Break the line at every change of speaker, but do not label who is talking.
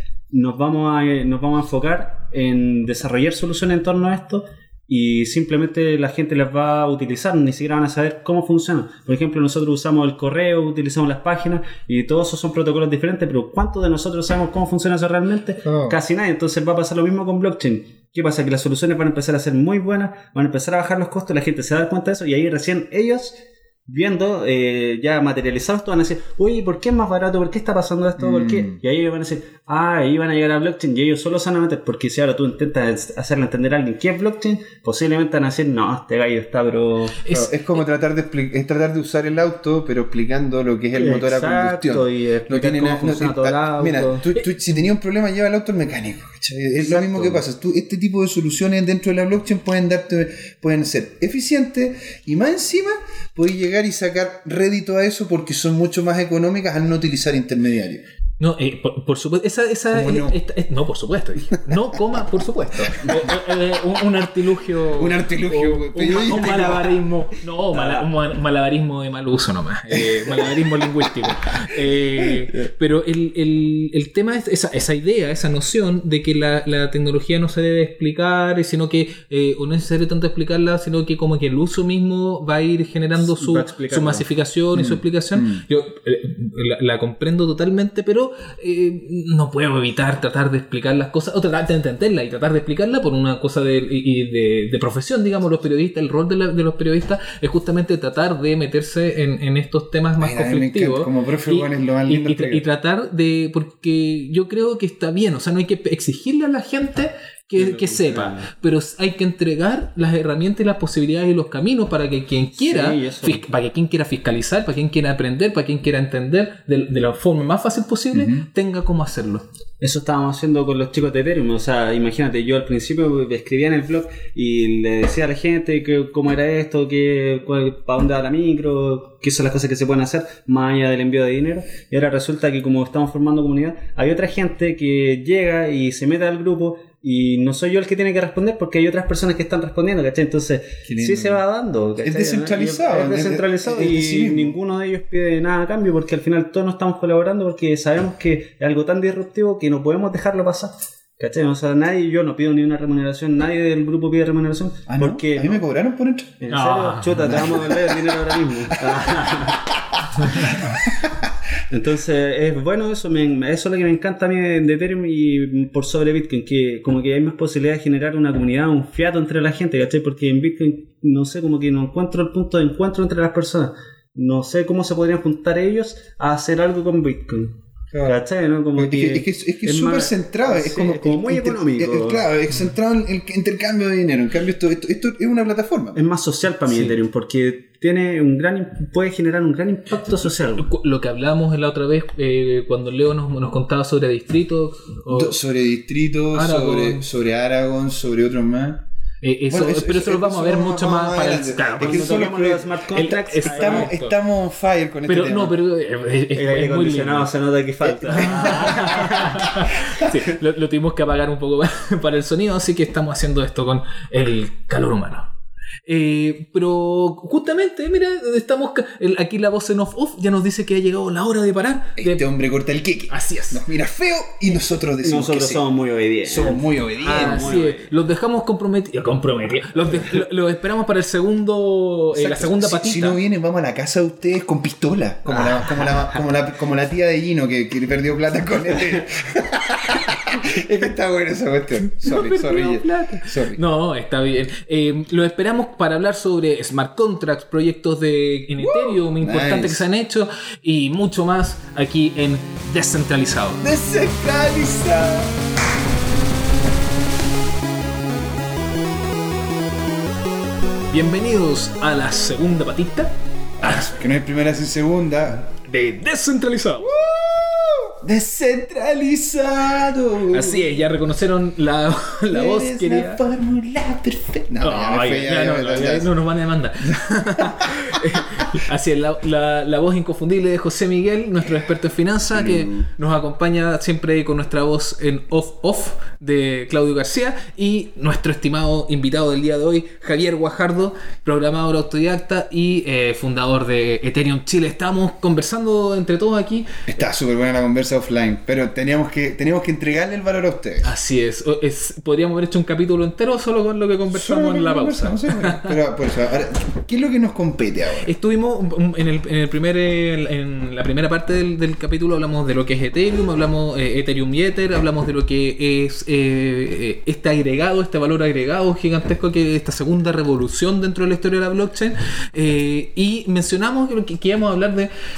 nos vamos a, nos vamos a enfocar en desarrollar soluciones en torno a esto y simplemente la gente las va a utilizar, ni siquiera van a saber cómo funciona. Por ejemplo, nosotros usamos el correo, utilizamos las páginas y todos esos son protocolos diferentes, pero ¿cuántos de nosotros sabemos cómo funciona eso realmente?
No.
Casi nadie. Entonces va a pasar lo mismo con blockchain. ¿Qué pasa? Que las soluciones van a empezar a ser muy buenas, van a empezar a bajar los costos, la gente se va a dar cuenta de eso y ahí recién ellos viendo eh, ya materializado esto van a decir, oye, ¿por qué es más barato? ¿Por qué está pasando esto? ¿Por qué?
Mm.
Y ahí ellos van a decir, ah, ahí van a llegar a blockchain y ellos solo se van a meter, porque si ahora tú intentas hacerle entender a alguien qué es blockchain, posiblemente van a decir, no, este gallo está, pero...
Es-
es como tratar de, es tratar de usar el auto, pero explicando lo que es el motor a
Exacto,
combustión.
y explicar cómo
nada-
funciona todo el auto.
Mira, tú- tú- si tenía un problema, lleva el auto al mecánico. Es lo mismo que pasa. Tú, este tipo de soluciones dentro de la blockchain pueden darte, pueden ser eficientes y más encima puedes llegar y sacar rédito a eso porque son mucho más económicas al no utilizar intermediarios.
No, eh, por, por supuesto, esa, esa
¿Cómo no?
esta- esta- no, por supuesto. No, coma, por supuesto. Eh, eh, eh, un, un artilugio.
Un artilugio,
o-
güey,
un, malabarismo. No, mala- un ma- malabarismo de mal uso nomás. eh, malabarismo lingüístico. Eh, pero el, el- el tema es esa, esa idea, esa noción de que la, la tecnología no se debe explicar, sino que, eh, o no es necesario tanto explicarla, sino que como que el uso mismo va a ir generando su, su masificación y su
Mm,
explicación.
mm.
Yo eh, la, la comprendo totalmente, pero eh, no puedo evitar tratar de explicar las cosas, o tratar de entenderla y tratar de explicarla por una cosa de, y- de, de profesión, digamos, los periodistas, el rol de, la- de los periodistas es justamente tratar de meterse en, en estos temas más
Ay,
conflictivos.
como profe,
Y-
es lo más lindo
y tratar de, porque yo creo que está bien, o sea, no hay que exigirle a la gente que, sepa, pero hay que entregar las herramientas y las posibilidades y los caminos para que quien quiera,
Sí,
para que quien quiera fiscalizar, para quien quiera aprender, para quien quiera entender de, de la forma más fácil posible, tenga cómo hacerlo.
Eso estábamos haciendo con los chicos de Ethereum. O sea, imagínate, yo al principio escribía en el blog y le decía a la gente que, cómo era esto, que, cuál- para dónde va la micro, qué son las cosas que se pueden hacer más allá del envío de dinero. Y ahora resulta que como estamos formando comunidad, hay otra gente que llega y se mete al grupo y no soy yo el que tiene que responder porque hay otras personas que están respondiendo, ¿cachai? Entonces, sí se va dando. ¿cachai?
Es descentralizado,
Es descentralizado
es- es- es de sí
y
mismo.
ninguno de ellos pide nada a cambio porque al final todos nos estamos colaborando porque sabemos que es algo tan disruptivo que no podemos dejarlo pasar. ¿Cachai? O sea, nadie, yo no pido ni una remuneración, nadie del grupo pide remuneración.
Ah, ¿no?
porque
A mí me cobraron por entrar.
¿En
Ah.
Chuta, te vamos a devolver el dinero ahora mismo. Entonces, es bueno eso, me- eso es lo que me encanta a mí de, Ethereum y por sobre Bitcoin, que como que hay más posibilidad de generar una comunidad, un fiato entre la gente, ¿cachai? Porque en Bitcoin, no sé, como que no encuentro el punto de encuentro entre las personas. No sé cómo se podrían juntar ellos a hacer algo con Bitcoin. ¿Cachai? ¿no? Como
Es que
que
es que es que es súper centrado, es
sí,
como,
muy
inter-
económico.
es- claro, es centrado en el intercambio de dinero. En cambio, esto, esto, esto es una plataforma.
es más social para mí
Sí.
Ethereum, porque tiene un gran, puede generar un gran impacto social.
Lo que hablábamos la otra vez eh, cuando Leo nos, nos contaba sobre distritos. o-
sobre distritos,
Aragón.
sobre, sobre Aragón, sobre otros más.
Eh, eso,
Bueno, eso-
pero eso,
eso-
lo vamos a ver mucho más
más
para el. claro,
Es que son los
smart contracts,
Estamos, estamos on fire con
pero
este
no,
tema.
pero eh, es, es-
el aire
es muy
acondicionado
lindo.
se nota que falta.
Sí, lo, lo tuvimos que apagar un poco para el sonido, así que estamos haciendo esto con el calor humano. Eh, pero justamente, mira, estamos el- aquí la voz en off off ya nos dice que ha llegado la hora de parar. de-
Este hombre corta el queque.
Así es.
Nos mira feo y nosotros decimos
Nosotros
que sí.
somos muy obedientes.
Somos muy obedientes.
Así
muy
es. Los dejamos comprometidos. Comprometidos. Los, de- los esperamos para el segundo. eh, la segunda
Si-
patita.
Si, no vienen, vamos a la casa de ustedes con pistola. Como, la, como, la, como, la, como la tía de Gino que, que perdió plata con este. es que está buena esa cuestión. Sorry,
plata.
sorry.
No, está bien. Eh, lo esperamos para hablar sobre smart contracts, proyectos de en Ethereum importantes
nice.
que se han hecho y mucho más aquí en Descentralizado.
Descentralizado.
Bienvenidos a la segunda patita
Que no hay primera sin segunda.
de Descentralizado.
Descentralizado.
Así es, ya reconocieron la, la voz querida.
La fórmula perfecta. No, ya fui,
ya,
ya,
no,
ya,
no,
ya
no nos van a demandar. Así es, la, la- la voz inconfundible de José Miguel, nuestro experto en finanzas, que nos acompaña siempre con nuestra voz en off-off de Claudio García, y nuestro estimado invitado del día de hoy, Javier Guajardo, programador autodidacta y eh, fundador de Ethereum Chile. Estamos conversando entre todos aquí.
Está súper buena la conversa offline, pero teníamos que, teníamos que entregarle el valor a ustedes.
Así es, es- podríamos haber hecho un capítulo entero solo con lo que conversamos en la pausa.
Pero por eso, ahora, ¿qué es lo que nos compete ahora?
Estuvimos en el, en el primer eh, en la primera parte del, capítulo hablamos de lo que es Ethereum, hablamos eh, Ethereum y Ether, hablamos de lo que es eh, eh, este agregado, este valor agregado gigantesco que es esta segunda revolución dentro de la historia de la blockchain. Y mencionamos que, que íbamos a hablar de